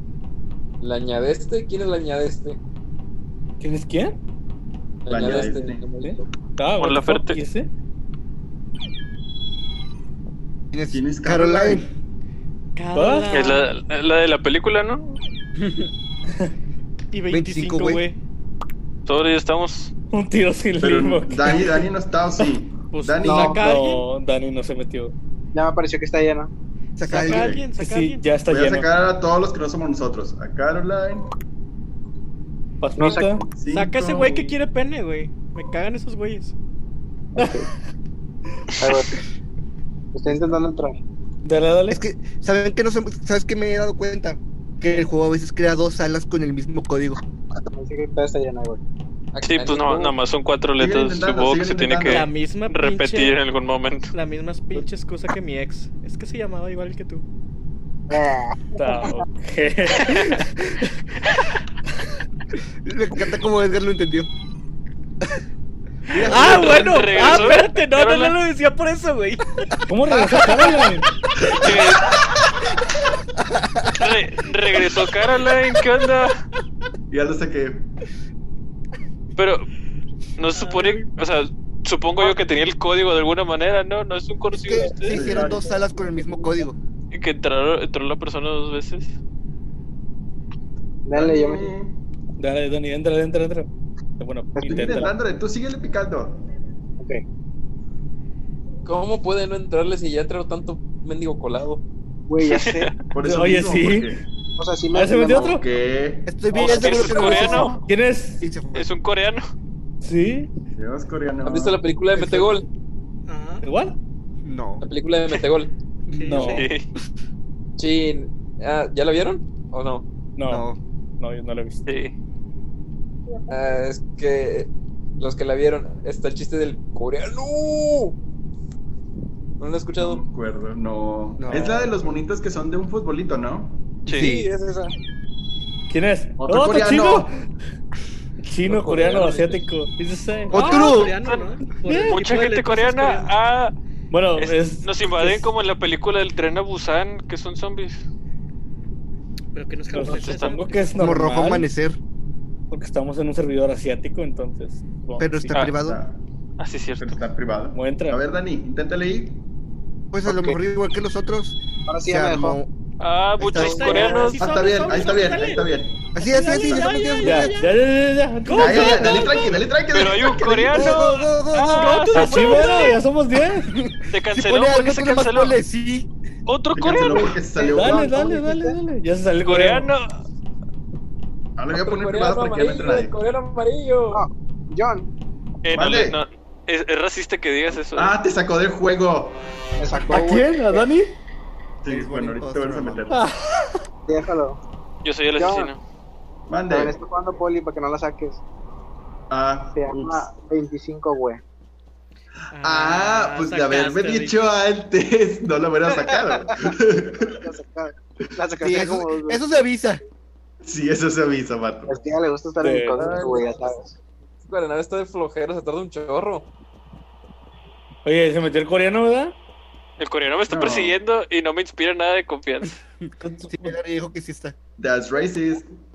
¿La añadeste? ¿Quién es la añadeste? ¿Quién es quién? La La añadeste. añadeste. Camolito. Ah, Por what la the fuck, Ferte. ¿y ese? ¿Quién es, ¿Quién es Caroline? Caroline? Cada- Es la, la de la película, ¿no? Y 25, 25, güey. güey. Todos ya estamos. Un tiro sin Pero limbo. Dani, Dani no está, ¿o sí. Pues Dani, saca a alguien. No, Dani no se metió. Ya me pareció que está lleno. Saca Saca a a alguien. alguien, saca a Sí, alguien. ya está Voy a lleno. sacar a todos los que no somos nosotros. A Caroline. No, saca- Pasmita. cinco, Saca a ese güey que quiere pene, güey. Me cagan esos güeyes. Ahí voy. Estoy intentando entrar. Dale, dale. Es que, ¿saben que no se- ¿Sabes que me he dado cuenta? Que el juego a veces crea dos salas con el mismo código. Parece que todavía está lleno, güey. Sí, pues no, Acá- nada más son cuatro letras. intentando, Supongo que sigue se tiene intentando. La que misma repetir en pinche. algún momento. La misma pinche excusa que mi ex. Es que se llamaba igual que tú. Ah. Está, ok. Me encanta cómo Edgar lo entendió. Mira, Ah, ¿Regresó? bueno. Ah, espérate. No, no, Caroline. no lo decía por eso, güey. Ah, ¿Cómo regresó Caroline? Re- regresó Caroline, ¿qué onda? Ya lo saqué. Pero no se supone, o sea, supongo yo que tenía el código de alguna manera, ¿no? No es un es conocido de que se ustedes. hicieron dos salas con el mismo código. Que entraron, entró la persona dos veces. Dale, yo me. Dale, Dani, entra, entra, entra. Bueno, Estoy inténtala. intentándole, tú síguele picando. Ok. ¿Cómo puede no entrarle si ya trajo tanto mendigo colado? Güey, ya sé. Por eso Oye, mismo, sí. porque- O sea, sí Ah, me. se metió me- otro. ¿Qué? Estoy Oh, bien ¿es seguro que no es coreano? eso. ¿Quién es? Y se fue. Es un coreano. Sí. Dios, coreano. ¿Han visto la película de Metegol? Ah, ¿Igual? No. La película de Metegol. No. Sí. Chin. Ah, ¿Ya la vieron? ¿O no? No, No. no, yo no lo he visto. sí. Ah, es que los que la vieron, está el chiste del coreano. ¿No lo he No escuchado? me acuerdo, no. No. Es la de los bonitos que son de un futbolito, ¿no? Sí. Sí, es esa. ¿Quién es? Otro coreano. chino! Chino, Otro coreano, coreano. asiático. eh? ¿Es ese? Otro. coreano, ¿no? Por el tipo Mucha de gente letras coreana coreanas. ah, Bueno, es- es. nos invaden es- como en la película del tren a Busan, que son zombies. Pero que no es pues, japonés, Supongo ¿eh? que es Como normal. rojo amanecer, Porque estamos en un servidor asiático, entonces. Bueno, pero sí. está Ah. privado. Está, Ah, sí, pero cierto. está privado. Bueno, entra. A ver, Dani, inténtale ir. Pues a lo Ok. mejor igual que los otros, Ahora sí se ya me dejó. armó. Ah, Ahí muchos está. coreanos. Sí, Ah, está son, bien, son, ahí está son, bien, dale. ahí está bien. Así, así, así, ya, Ya, ya, ya, Ya, ya, ya, ya. ya. Ya, ya, ya, ¡Go, dale tranqui, dale tranqui. dale Pero hay un tranqui, dale coreano. Go, go, go, Ah, go! Así, mero, ya somos 10. se Si canceló pone algo, porque se tú nomás canceló. ponle sí. Otro Se canceló coreano. porque se salió. Dale, Juan. dale, dale, dale. Ya se salió el coreano. Coreano. Ahora voy a Otro poner privado para que no coreano amarillo, entre el nadie. coreano amarillo. Ah. John, Eh, no, Mande. le- no, es, es racista que digas eso. Ah, te sacó del juego. Me sacó, ¿A güey. quién? ¿A Dani? Sí, bueno, ahorita te vas a meter. Ah. Déjalo. Yo soy el Ya. asesino. A ver, Mande. estoy jugando poli para que no la saques. Ah, Se ups. llama 25, güey. Ah, pues de haberme sacaste, dicho antes, no la hubiera sacado. La sacaste, la sacaste Sí, como eso, dos veces. eso se avisa. sí, eso se avisa, vato. A tía le gusta estar Sí. en incógnito, güey, ya sabes. Cuarenal está de flojero, se tarda un chorro. Oye, se metió el coreano, ¿verdad? El coreano me está No. persiguiendo y no me inspira nada de confianza. Sí, Gary dijo que sí está. That's racist.